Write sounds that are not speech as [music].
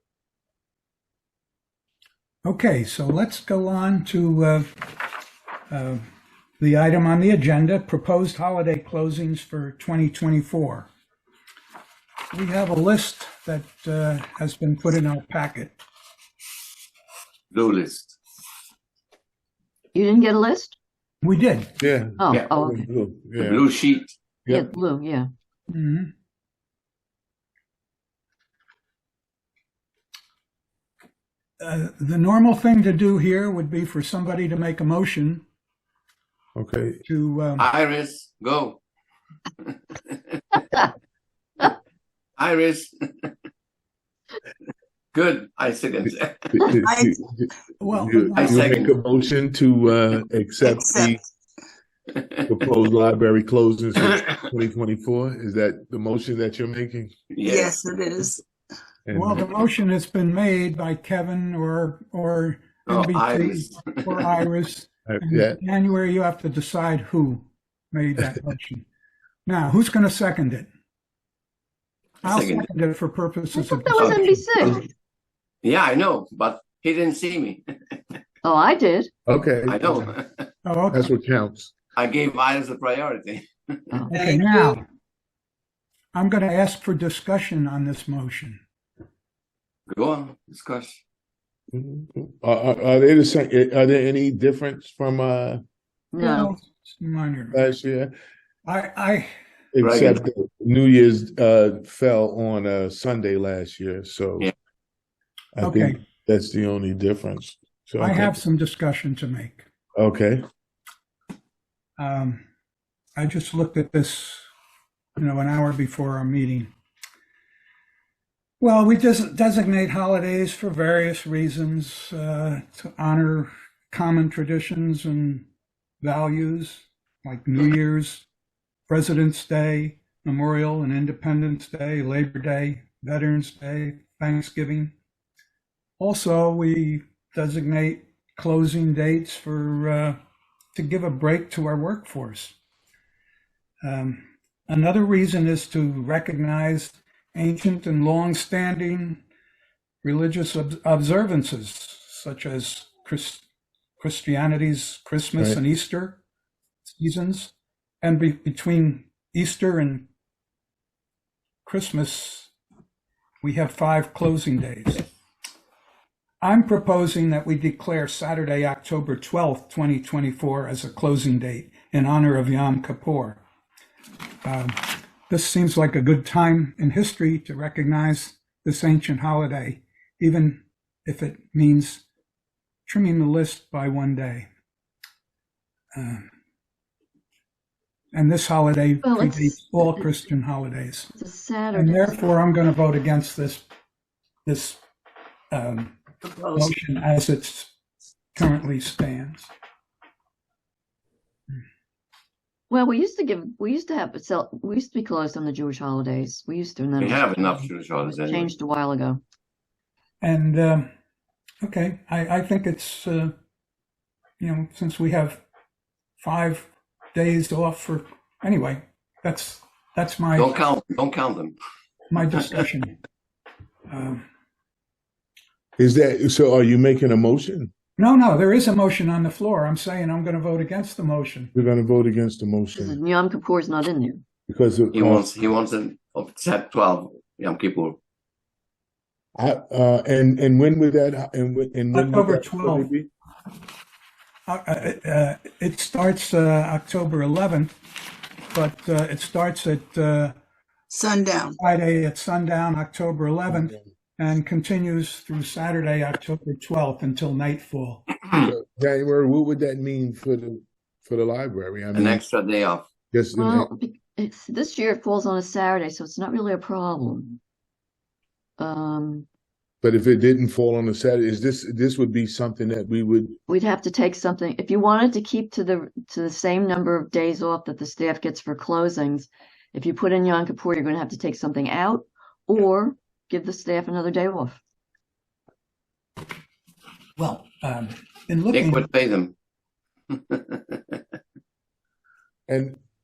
Okay, so let's go on to uh, uh, the item on the agenda, proposed holiday closings for 2024. We have a list that uh, has been put in our packet. No list. You didn't get a list? We did. Yeah. Oh, Yeah. oh, okay. The Yeah. blue sheet. Yeah. yeah, blue, yeah. Mhm. Uh, The normal thing to do here would be for somebody to make a motion Okay. [laughs] to, um, Iris, [laughs] go. Iris. [laughs] Good. I second [laughs] that. You- I- you- well, You I you second. make a motion to uh, accept the Accept. proposed library [laughs] closings for 2024? Is that the motion that you're making? yes. Yes, it is. And- well, the motion has been made by Kevin or, or Oh, NBT Iris. or Iris. uh, And Yeah, in January, you have to decide who made that motion. Now, who's going to second it? I'll Second it. second it for I purposes of. thought that was Okay. NBC. Yeah, I know, but he didn't see me. Oh, I did. okay. I know. Oh, okay. That's what counts. [laughs] I gave Iris the priority. Okay, Thank you. now, I'm going to ask for discussion on this motion. Go on, discuss. Mm-hmm. Are, are are they the same, eh, are there any difference from uh, No, It's Minor. last year? I, I, Right. Except that New Year's uh, fell on a Sunday last year, so. Yeah. I okay, think that's the only difference. So I think- have some discussion to make. Okay, Um, I just looked at this, you know, an hour before our meeting. Well, we just designate holidays for various reasons, uh, to honor common traditions and values like New Year's, President's Day, Memorial and Independence Day, Labor Day, Veterans Day, Thanksgiving. Also, we designate closing dates for, uh, to give a break to our workforce. Um, another reason is to recognize ancient and long-standing religious ob- observances, such as Chris- Christianity's Christmas Right. and Easter seasons, and be- between Easter and Christmas, we have five closing days. I'm proposing that we declare Saturday, October 12th, 2024 as a closing date in honor of Yom Kippur. Um, This seems like a good time in history to recognize this ancient holiday, even if it means trimming the list by one day. Um, And this holiday Well, it's- predates all Christian holidays. it's a And Saturday. therefore, I'm going to vote against this, this um, Proposed. motion as it currently stands. Well, we used to give, we used to have, sell- we used to be closed on the Jewish holidays. We used to, and then. We Um, it have was- enough Jewish holidays it anyway. Changed a while ago. And, um, okay, I, I think it's, uh, you know, since we have five days off for, anyway, that's, that's Don't my, count. Don't count them. my discussion. Um, is that so? Are you making a motion? No, no, there is a motion on the floor. I'm saying I'm going to vote against the motion. We're going to vote against the This is, motion Yom Kippur's not in there. because of, He wants. He wants them of set twelve Yom Kippur. I, uh, and and when would that and when and when would October that 12. be? Uh, uh, uh, It starts uh, October 11th, but uh, it starts at uh, Sundown. Friday at sundown, October 11th, and continues through Saturday, October 12th until nightfall. January. What would that mean for the for the library? I An mean, extra day off. just the Well, next- be- it's, this year it falls on a Saturday, so it's not really a problem. Um, but if it didn't fall on a Saturday, is this this would be something that we would? we'd have to take something, if you wanted to keep to the, to the same number of days off that the staff gets for closings, if you put in Yom Kippur, you're gonna have to take something out or give the staff another day off. Well, um, in Nick looking, would pay them. [laughs] And